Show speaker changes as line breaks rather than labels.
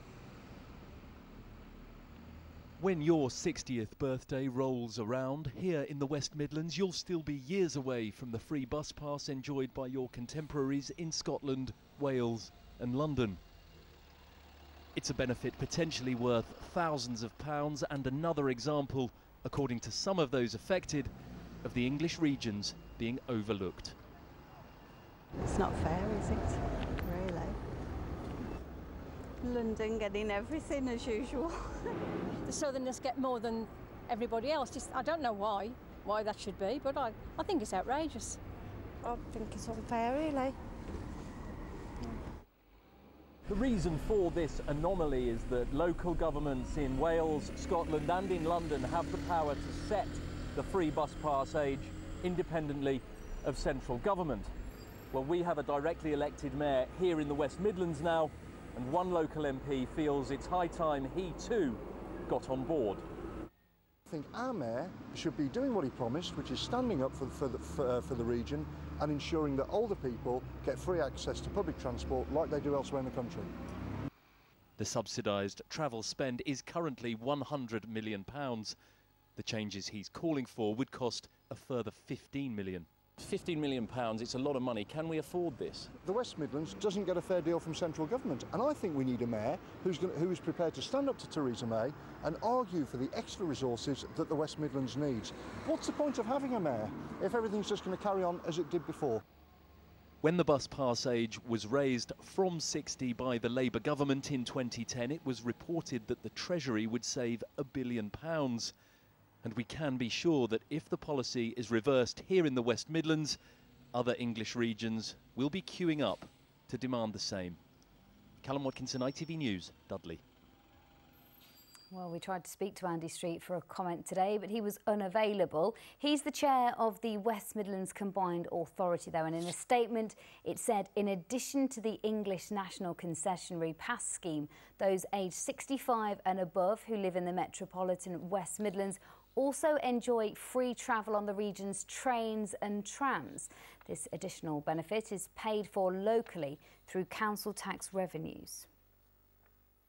When your 60th birthday rolls around, here in the West Midlands, you'll still be years away from the free bus pass enjoyed by your contemporaries in Scotland, Wales, and London. It's a benefit potentially worth thousands of pounds, and another example, according to some of those affected, of the English regions being overlooked.
It's not fair, is it? Really? London getting everything as usual.
the Southerners get more than everybody else. Just I don't know why, why that should be, but I, I think it's outrageous.
I think it's unfair, really.
The reason for this anomaly is that local governments in Wales, Scotland and in London have the power to set the free bus pass age independently of central government. Well, we have a directly elected mayor here in the West Midlands now, and one local MP feels it's high time he too got on board.
I think our mayor should be doing what he promised, which is standing up for, for, the, for, uh, for the region and ensuring that older people get free access to public transport like they do elsewhere in the country.
The subsidised travel spend is currently £100 million. The changes he's calling for would cost a further £15 million. £15 million, it's a lot of money. Can we afford this?
The West Midlands doesn't get a fair deal from central government, and I think we need a mayor who's, going who is prepared to stand up to Theresa May and argue for the extra resources that the West Midlands needs. What's the point of having a mayor if everything's just going to carry on as it did before?
When the bus pass age was raised from 60 by the Labour government in 2010, it was reported that the Treasury would save a billion pounds and we can be sure that if the policy is reversed here in the West Midlands, other English regions will be queuing up to demand the same. Callum Watkinson, ITV News, Dudley.
Well, we tried to speak to Andy Street for a comment today, but he was unavailable. He's the chair of the West Midlands Combined Authority, though, and in a statement it said, in addition to the English National Concessionary Pass Scheme, those aged 65 and above who live in the metropolitan West Midlands also enjoy free travel on the region's trains and trams. This additional benefit is paid for locally through council tax revenues.